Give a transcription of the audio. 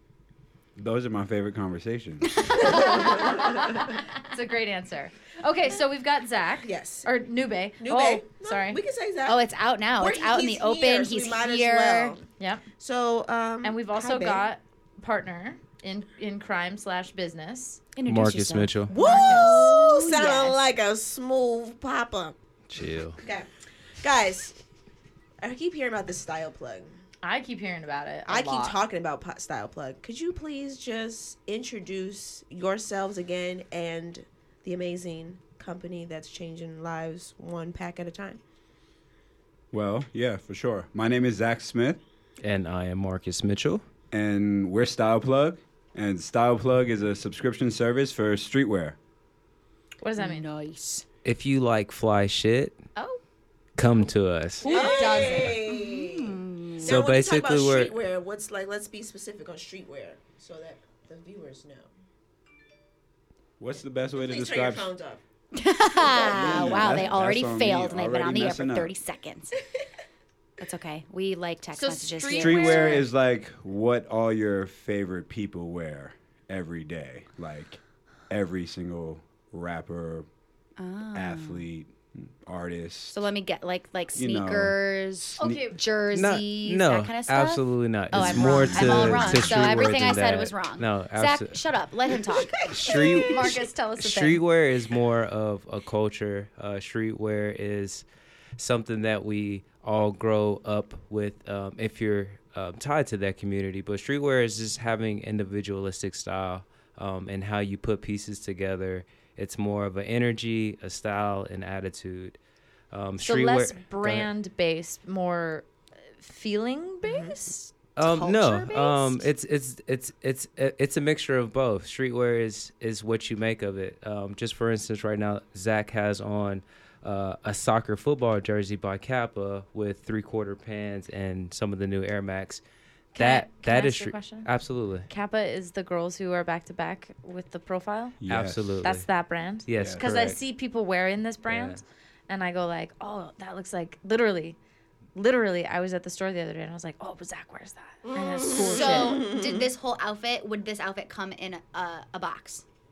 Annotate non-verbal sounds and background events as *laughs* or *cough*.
Those are my favorite conversations. *laughs* It's a great answer. Okay, so we've got Zach. Yes. Or Nube. New oh, babe. No, sorry. We can say that. Oh, it's out now. We're- It's out in the he's open. here, so we He's might as here. well. Yep. So, um, And we've hi, also babe. got partner in in crime slash business. Introduce Marcus yourself. Mitchell. Woo! Sounding yes. like a smooth pop up. Chill. Okay. Guys, I keep hearing about this style plug. I keep hearing about it. I I keep talking about pot style plug. Could you please just introduce yourselves again and the amazing company that's changing lives one pack at a time? well, yeah, for sure. My name is Zach Smith, And I am Marcus Mitchell. and we're Style Plug. And Style Plug is a subscription service for streetwear. What does that mean? Nice. If you like fly shit, Oh. come to us. Hey! So now, when you talk basically, we're about streetwear. What's like? Let's be specific on streetwear so that the viewers know. What's the best way to Please turn your describe? phones off. Ah, wow, that's- they that's already on me, failed, and they've been already on the air for messing up. 30 seconds. That's okay. We like text So messages street- here. Streetwear is like what all your favorite people wear every day. Like every single rapper, athlete, artist. Ah. So let me get like like You know, sneakers, Okay. Not- jerseys, no, that kind of stuff. absolutely not. Oh, it's I'm more wrong. to, I'm all wrong. to So streetwear everything I than said that. was wrong. No, Zach, absolutely. shut up. Let him talk. *laughs* *laughs* Street, Marcus, tell us the thing. Streetwear is more of a culture. Uh, streetwear is something that we all grow up with um, if you're um, tied to that community. But streetwear is just having individualistic style um, and how you put pieces together. It's more of an energy, a style, and attitude. Um, So streetwear- less go ahead. brand based, more feeling based. Um, no, culture um, based? it's it's it's it's it's a mixture of both. Streetwear is is what you make of it. Um, just for instance, right now Zach has on uh, a soccer football jersey by Kappa with three quarter pants and some of the new Air Max. Can I- that can I that is ask you a stre- question? absolutely Kappa is the girls who are back to back with the profile. Yes. absolutely That's that brand. yes Because I correct. see people wearing this brand, and I go like, "Oh, that looks like literally, literally." I was at the store the other day, and I was like, "Oh, but Zach wears that." And that's cool shit. Mm. So, did this whole outfit? Would this outfit come in a, a box?